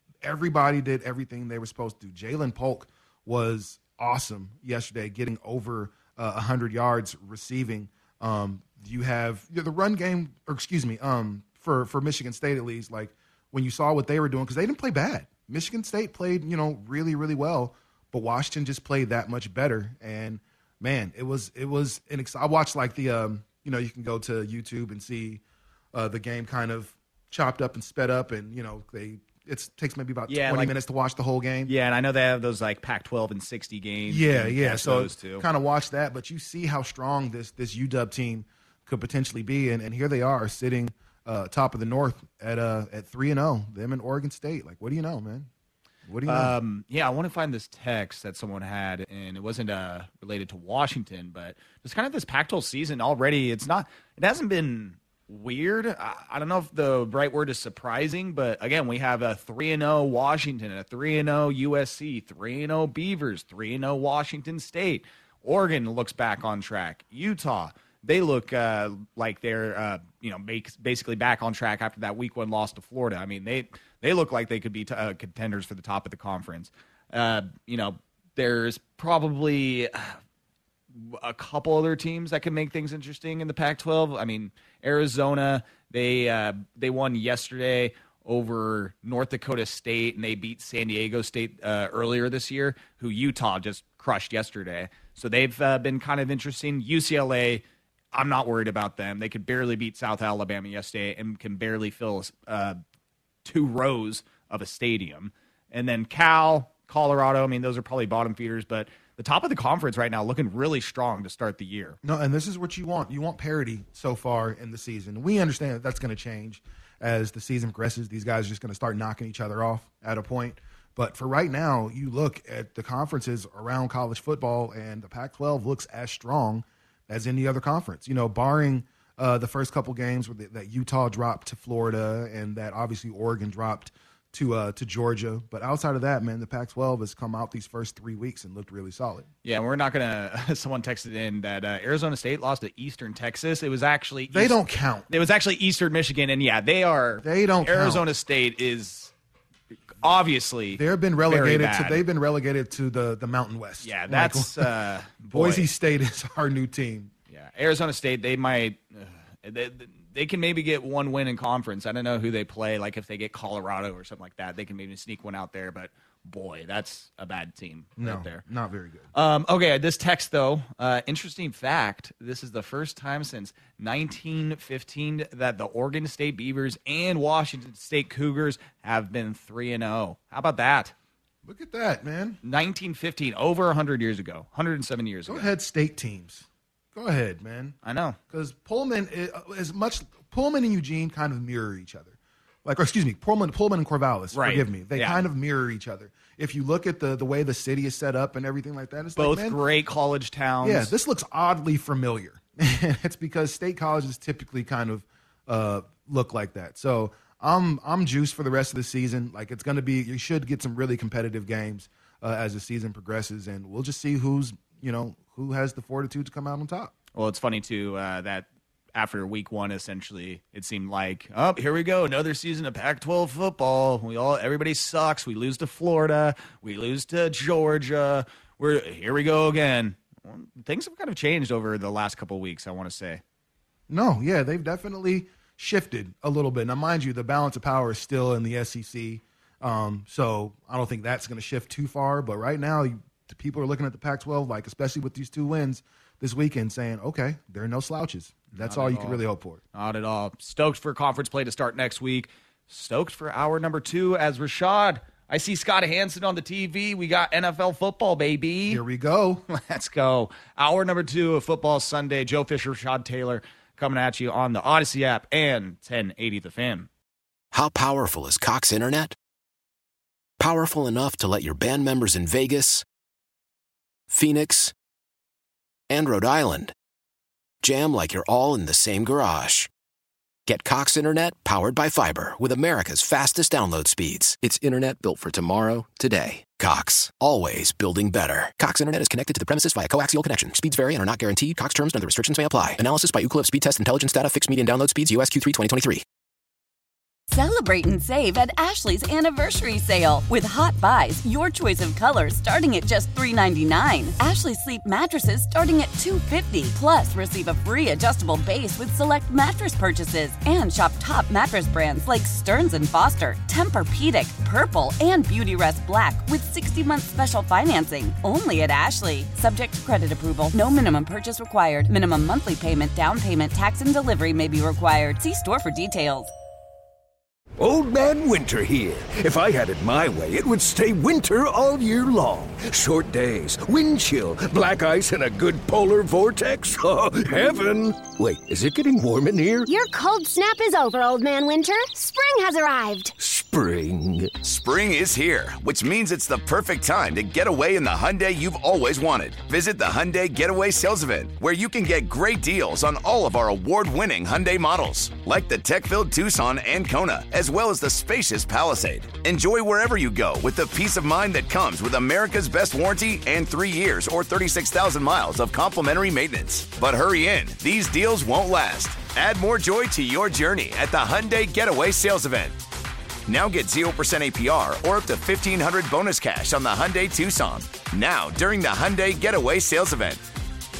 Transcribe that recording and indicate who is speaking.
Speaker 1: everybody did everything they were supposed to do. Ja'Lynn Polk was awesome yesterday, getting over uh, 100 yards receiving. Um, you have you know, the run game, or excuse me, um, for for Michigan State at least, like when you saw what they were doing, because they didn't play bad. Michigan State played, you know, really really well, but Washington just played that much better. And man, it was it was an. Ex- I watched like the, um, you know, you can go to YouTube and see uh, the game kind of chopped up and sped up, and you know they it takes maybe about
Speaker 2: yeah,
Speaker 1: 20
Speaker 2: like,
Speaker 1: minutes to watch the whole game.
Speaker 2: Yeah, and I know they have those like Pac-12 and 60 games.
Speaker 1: Yeah, yeah. So
Speaker 2: kind
Speaker 1: of watch that, but you see how strong this this UW team could potentially be, and, and here they are sitting uh, top of the North at uh, at three and zero. Them in Oregon State. Like, what do you know, man? What do you know?
Speaker 2: Um, yeah, I want to find this text that someone had, and it wasn't uh, related to Washington, but it's kind of this Pac-12 season already. It's not. It hasn't been weird. I, I, don't know if the right word is surprising, but again, we have a 3 and 0 Washington, a 3 and 0 USC, 3 and 0 Beavers, 3 and 0 Washington State. Oregon looks back on track. Utah, they look uh, like they're uh, you know basically back on track after that week one loss to Florida. I mean, they they look like they could be t- uh, contenders for the top of the conference. Uh, you know, there's probably a couple other teams that can make things interesting in the Pac-12. I mean, Arizona they uh, they won yesterday over North Dakota State and they beat San Diego State uh, earlier this year, who Utah just crushed yesterday. So they've uh, been kind of interesting. UCLA, I'm not worried about them. They could barely beat South Alabama yesterday and can barely fill uh, two rows of a stadium. And then Cal, Colorado. I mean, those are probably bottom feeders, but the top of the conference right now looking really strong to start the year.
Speaker 1: No, and this is what you want. You want parity so far in the season. We understand that that's going to change as the season progresses. These guys are just going to start knocking each other off at a point. But for right now, you look at the conferences around college football, and the Pac 12 looks as strong as any other conference. You know, barring uh, the first couple games where the, that Utah dropped to Florida and that obviously Oregon dropped to uh, to Georgia. But outside of that, man, the Pac-12 has come out these first three weeks and looked really solid.
Speaker 2: Yeah, we're not gonna. Someone texted in that uh, Arizona State lost to Eastern Texas. It was actually
Speaker 1: they East, don't count.
Speaker 2: It was actually Eastern Michigan, and yeah, they are.
Speaker 1: They don't.
Speaker 2: Arizona
Speaker 1: count.
Speaker 2: State is obviously
Speaker 1: they've been relegated to they've been relegated to the the Mountain West.
Speaker 2: Yeah, that's like, uh,
Speaker 1: Boise State is our new team.
Speaker 2: Yeah, Arizona State they might. Uh, they, they can maybe get one win in conference. I don't know who they play. Like if they get Colorado or something like that, they can maybe sneak one out there. But boy, that's a bad team
Speaker 1: no,
Speaker 2: right there.
Speaker 1: Not very good.
Speaker 2: Um, okay, this text though, uh, interesting fact: this is the first time since 1915 that the Oregon State Beavers and Washington State Cougars have been three and zero. How about that?
Speaker 1: Look at that, man.
Speaker 2: 1915, over 100 years ago, 107 years
Speaker 1: Go
Speaker 2: ago.
Speaker 1: Go ahead, state teams. Go ahead, man.
Speaker 2: I know
Speaker 1: because Pullman is as much Pullman and Eugene kind of mirror each other. Like, or excuse me, Pullman, Pullman and Corvallis.
Speaker 2: Right.
Speaker 1: Forgive me. They
Speaker 2: yeah.
Speaker 1: kind of mirror each other. If you look at the the way the city is set up and everything like that, it's
Speaker 2: both
Speaker 1: like, man,
Speaker 2: great college towns.
Speaker 1: Yeah, this looks oddly familiar. it's because state colleges typically kind of uh, look like that. So I'm I'm juiced for the rest of the season. Like it's going to be, you should get some really competitive games uh, as the season progresses, and we'll just see who's you know who has the fortitude to come out on top.
Speaker 2: Well, it's funny too uh, that after week one, essentially, it seemed like, oh, here we go, another season of Pac-12 football. We all, everybody sucks. We lose to Florida. We lose to Georgia. We're here we go again. Well, things have kind of changed over the last couple of weeks. I want to say.
Speaker 1: No, yeah, they've definitely shifted a little bit. Now, mind you, the balance of power is still in the SEC, um, so I don't think that's going to shift too far. But right now, you, people are looking at the Pac-12, like especially with these two wins this weekend saying, okay, there are no slouches. That's
Speaker 2: Not
Speaker 1: all you
Speaker 2: all.
Speaker 1: can really hope for.
Speaker 2: Not at all. Stoked for conference play to start next week. Stoked for hour number two as Rashad. I see Scott Hanson on the TV. We got NFL football, baby.
Speaker 1: Here we go.
Speaker 2: Let's go. Hour number two of Football Sunday. Joe Fisher, Rashad Taylor coming at you on the Odyssey app and 1080 The Fan.
Speaker 3: How powerful is Cox Internet? Powerful enough to let your band members in Vegas, Phoenix, and Rhode Island jam like you're all in the same garage. Get Cox Internet powered by fiber with America's fastest download speeds. It's internet built for tomorrow, today. Cox, always building better. Cox Internet is connected to the premises via coaxial connection. Speeds vary and are not guaranteed. Cox terms and other restrictions may apply. Analysis by Ookla Speed Test Intelligence Data. Fixed median download speeds. US Q3 2023.
Speaker 4: Celebrate and save at Ashley's anniversary sale. With hot buys, your choice of colors starting at just $3.99. Ashley Sleep mattresses starting at $2.50. Plus, receive a free adjustable base with select mattress purchases. And shop top mattress brands like Stearns and Foster, Tempur-Pedic, Purple, and Beautyrest Black with 60-month special financing. Only at Ashley. Subject to credit approval. No minimum purchase required. Minimum monthly payment, down payment, tax, and delivery may be required. See store for details.
Speaker 5: Old Man Winter here. If I had it my way, it would stay winter all year long. Short days, wind chill, black ice, and a good polar vortex. Oh, heaven! Wait, is it getting warm in here?
Speaker 6: Your cold snap is over, Old Man Winter. Spring has arrived.
Speaker 5: Spring.
Speaker 7: Spring is here, which means it's the perfect time to get away in the Hyundai you've always wanted. Visit the Hyundai Getaway Sales Event, where you can get great deals on all of our award-winning Hyundai models, like the tech-filled Tucson and Kona, as well as the spacious Palisade. Enjoy wherever you go with the peace of mind that comes with America's best warranty and three years or 36,000 miles of complimentary maintenance. But hurry in, these deals won't last. Add more joy to your journey at the Hyundai Getaway Sales Event. Now get 0% APR or up to 1500 bonus cash on the Hyundai Tucson. Now, during the Hyundai Getaway Sales Event.